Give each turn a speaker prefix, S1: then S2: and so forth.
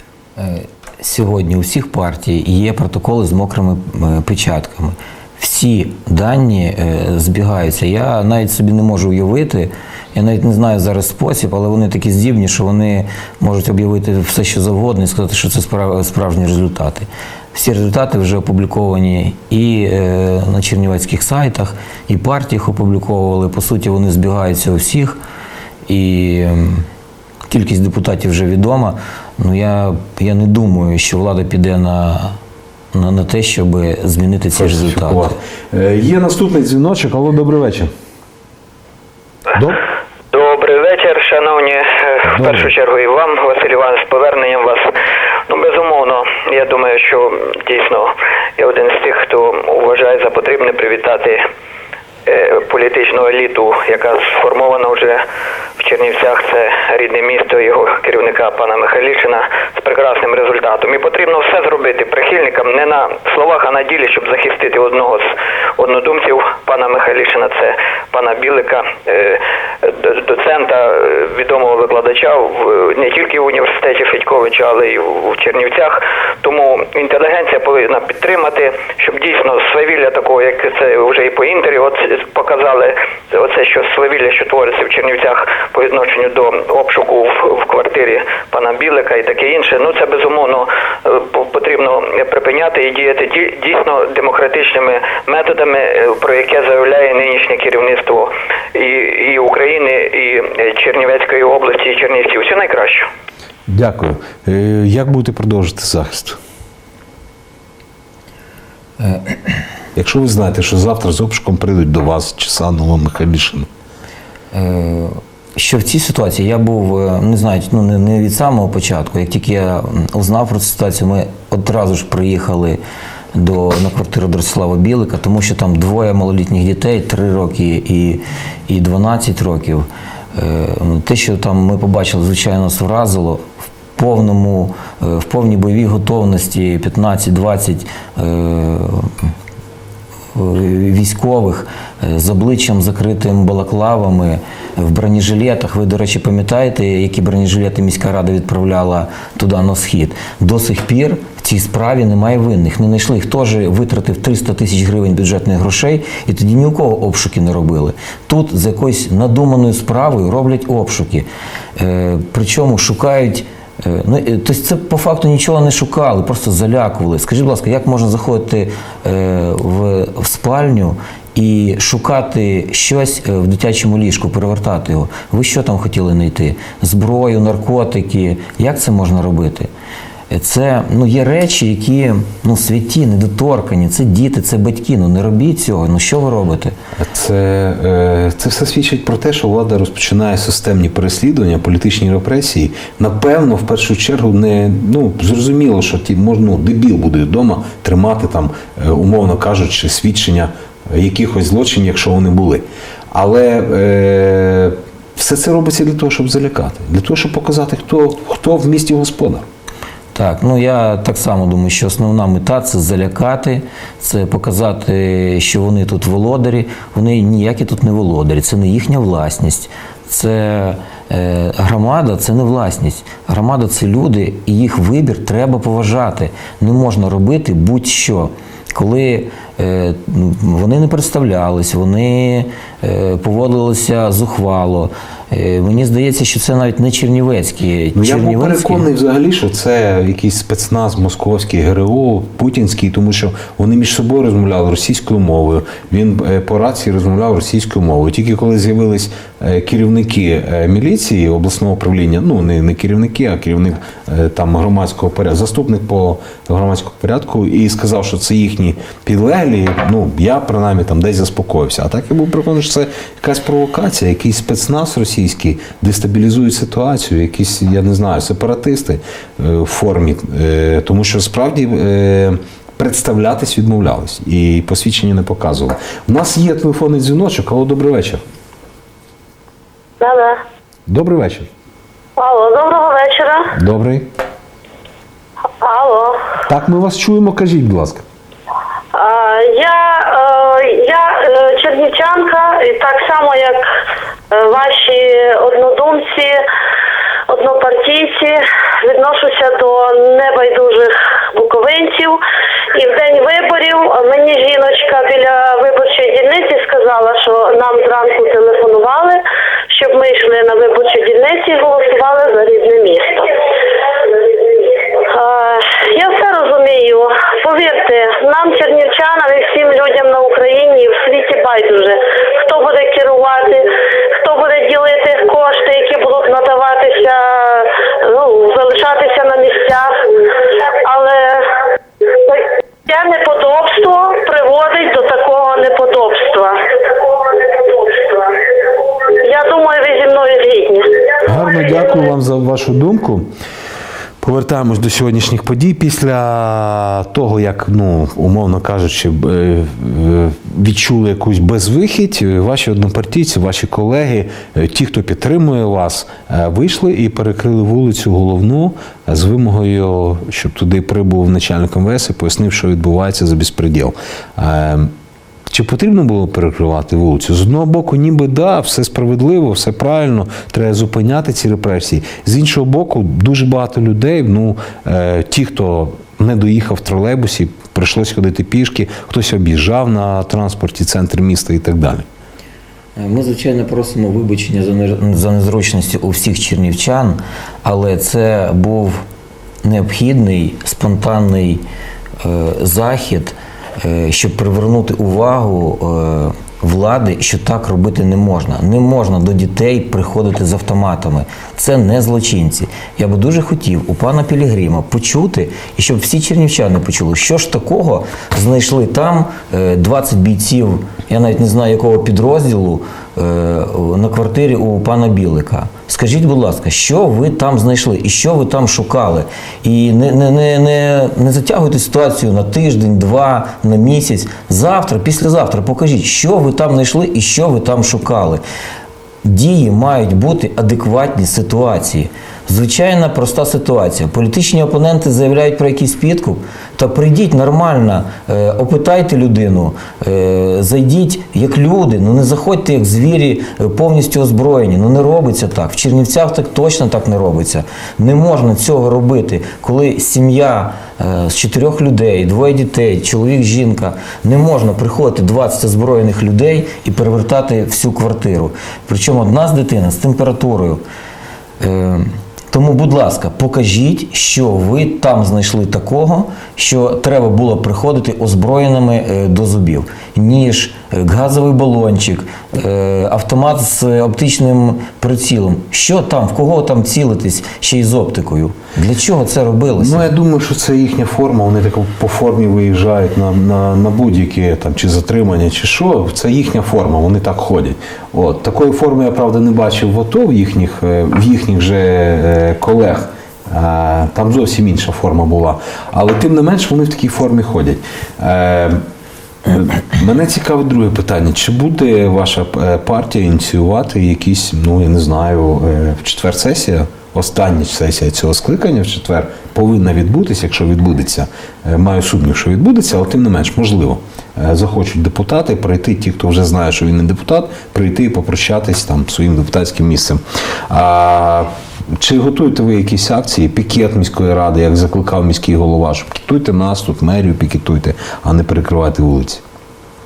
S1: Сьогодні у всіх партій є протоколи з мокрими е, печатками. Всі дані е, збігаються. Я навіть собі не можу уявити. Я навіть не знаю зараз спосіб, але вони такі здібні, що вони можуть об'явити все, що завгодно, і сказати, що це справжні результати. Всі результати вже опубліковані і е, на чернівецьких сайтах, і партіях опубліковували. По суті, вони збігаються у всіх. І кількість депутатів вже відома. Ну я, я не думаю, що влада піде на, на, на те, щоб змінити ці результати.
S2: Е, Є наступний дзвіночок. Алло, добрий вечір. Доб...
S3: Добрий вечір, шановні. Е, В першу чергу і вам, Василь Іванович, з поверненням вас. Ну, безумовно, я думаю, що дійсно я один з тих, хто вважає за потрібне привітати е, політичну еліту, яка сформована вже Чернівцях. Це рідне місто його керівника пана Михайлішина з прекрасним результатом. І потрібно все зробити прихильникам не на словах, а на ділі, щоб захистити одного з однодумців пана Михайлішина. Це пана Білика, е, доцента, відомого викладача в не тільки в університеті Федьковича, але й в Чернівцях. Тому інтелігенція повинна підтримати, щоб дійсно свавілля такого, як це вже і по інтері, от показали оце, що свавілля, що твориться в Чернівцях по відношенню до обшуку в, квартирі пана Білика і таке інше. Ну це безумовно е, потрібно припиняти і діяти ді- дійсно демократичними методами, е, про яке заявляє нинішнє керівництво і, і України, і е, Чернівецької області, і Чернівців. Все найкраще.
S2: Дякую. Е, Як будете продовжити захист? Якщо ви знаєте, що завтра з обшуком прийдуть до вас Чесанова Михайлішина.
S1: Е, Що в цій ситуації я був, е, не знаю, ну не, від самого початку. Як тільки я узнав про цю ситуацію, ми одразу ж приїхали до, на квартиру до Ростислава Білика, тому що там двоє малолітніх дітей, 3 роки і, і 12 років. Е, Те, що там ми побачили, звичайно, нас вразило. В повному, е, в повній бойовій готовності 15-20 е, військових е, з обличчям закритим балаклавами в бронежилетах. Ви, до речі, пам'ятаєте, які бронежилети міська рада відправляла туди на схід? До сих пір в цій справі немає винних. Не знайшли. Хто ж витратив 300 тисяч гривень бюджетних грошей, і тоді ні у кого обшуки не робили. Тут з якоюсь надуманою справою роблять обшуки. Е, причому шукають. Е, Ну, тобто це по факту нічого не шукали, просто залякували. Скажіть, будь ласка, як можна заходити е, в, в спальню і шукати щось е, в дитячому ліжку, перевертати його? Ви що там хотіли знайти? Зброю, наркотики? Як це можна робити? Е, Це ну, є речі, які ну, святі, недоторкані. Це діти, це батьки. Ну не робіть цього. Ну що ви робите?
S2: Це, е, це все свідчить про те, що влада розпочинає системні переслідування, політичні репресії. Напевно, в першу чергу, не ну зрозуміло, що ті можна ну, дебіл буде вдома тримати там, е, умовно кажучи, свідчення якихось злочинів, якщо вони були. Але е, все це робиться для того, щоб залякати, для того, щоб показати, хто, хто в місті господар.
S1: Так, ну я так само думаю, що основна мета це залякати, це показати, що вони тут володарі. Вони ніякі тут не володарі, це не їхня власність. Це е, громада це не власність. Громада це люди, і їх вибір треба поважати. Не можна робити будь-що. Коли вони не представлялись, вони е, поводилися зухвало. Е, мені здається, що це навіть не чернівецькі.
S2: Ну, я був переконаний взагалі, що це якийсь спецназ московський ГРУ, путінський, тому що вони між собою розмовляли російською мовою. Він е, по рації розмовляв російською мовою. Тільки коли з'явились е, керівники е, міліції обласного управління, ну не, не керівники, а керівник е, там громадського порядку, заступник по громадському порядку, і сказав, що це їхні підлеглі. Ну я принаймні там десь заспокоївся. А так я був переконаний, що це якась провокація, якийсь спецназ російський дестабілізує ситуацію, якісь, я не знаю, сепаратисти е, в формі. Е, Тому що справді. е, Представлятись відмовлялись і посвідчення не показували. У нас є телефонний дзвіночок. Алло, добрий вечір.
S4: Да-да.
S2: Добрий вечір.
S4: Алло, доброго вечора.
S2: Добрий.
S4: Алло.
S2: Так, ми вас чуємо. Кажіть, будь ласка.
S4: Я, е, я е, чернівчанка, і так само, як е, ваші однодумці, однопартійці, відношуся до небайдужих буковинців. І в день виборів мені жіночка біля виборчої дільниці сказала, що нам зранку телефонували, щоб ми йшли на виборчу дільницю і голосували за рідне місто. Я все розумію. Повірте, нам, чернівчанам і всім людям на Україні і в світі байдуже, хто буде керувати, хто буде ділити кошти, які будуть надаватися, ну, залишатися на місцях. Але це неподобство приводить до такого неподобства. Я думаю, ви зі мною згідні.
S2: Гарно дякую вам за вашу думку. Повертаємось до сьогоднішніх подій. Після того, як, ну, умовно кажучи, е, відчули якусь безвихідь, ваші однопартійці, ваші колеги, е, ті, хто підтримує вас, е, вийшли і перекрили вулицю головну з вимогою, щоб туди прибув начальник МВС і пояснив, що відбувається за безпреділ. Чи потрібно було перекривати вулицю? З одного боку, ніби да, все справедливо, все правильно, треба зупиняти ці репресії. З іншого боку, дуже багато людей, ну е, ті, хто не доїхав в тролейбусі, прийшлось ходити пішки, хтось об'їжджав на транспорті, центр міста і так далі.
S1: Е, Ми, звичайно, просимо вибачення за не- за незручності у всіх чернівчан, але це був необхідний спонтанний е, захід, щоб привернути увагу е, влади. що так робити не можна. Не можна до дітей приходити з автоматами. Це не злочинці. Я би дуже хотів у пана Пілігрима почути, і щоб всі чернівчани почули, що ж такого знайшли там е, 20 бійців, я навіть не знаю якого підрозділу, е, на квартирі у пана Білика. Скажіть, будь ласка, що ви там знайшли і що ви там шукали? І не, не, не, не, не затягуйте ситуацію на тиждень, два, на місяць. Завтра, післязавтра покажіть, що ви там знайшли і що ви там шукали. Дії мають бути адекватні ситуації. Звичайна проста ситуація. Політичні опоненти заявляють про якийсь підкуп. Та прийдіть нормально, е, опитайте людину, е, зайдіть як люди, ну не заходьте як звірі е, повністю озброєні. Ну не робиться так. В Чернівцях так точно так не робиться. Не можна цього робити, коли сім'я з чотирьох людей, двоє дітей, чоловік, жінка. Не можна приходити 20 озброєних людей і перевертати всю квартиру. Причому одна з дитина з температурою. Тому, будь ласка, покажіть, що ви там знайшли такого, що треба було приходити озброєними е, до зубів. Ніж, е, газовий балончик, е, автомат з оптичним прицілом. Що там, в кого там цілитись ще й з оптикою? Для чого це робилося?
S2: Ну, я думаю, що це їхня форма. Вони так по формі виїжджають на, на, на будь-які там чи затримання, чи що. Це їхня форма, вони так ходять. От такої форми я правда не бачив в АТО в їхніх е, в їхніх же е, колег. Е, Там зовсім інша форма була. Але тим не менш вони в такій формі ходять. Е, Мене цікавить друге питання. Чи буде ваша е, партія ініціювати якісь, ну я не знаю, е, в четвер сесія, остання сесія цього скликання в четвер повинна відбутися, якщо відбудеться. Маю сумнів, що відбудеться, але тим не менш, можливо. Захочуть депутати прийти, ті, хто вже знає, що він не депутат, прийти і попрощатись там своїм депутатським місцем. А, чи готуєте ви якісь акції, пікет міської ради, як закликав міський голова, що пікетуйте нас тут, мерію пікетуйте, а не перекривайте вулиці?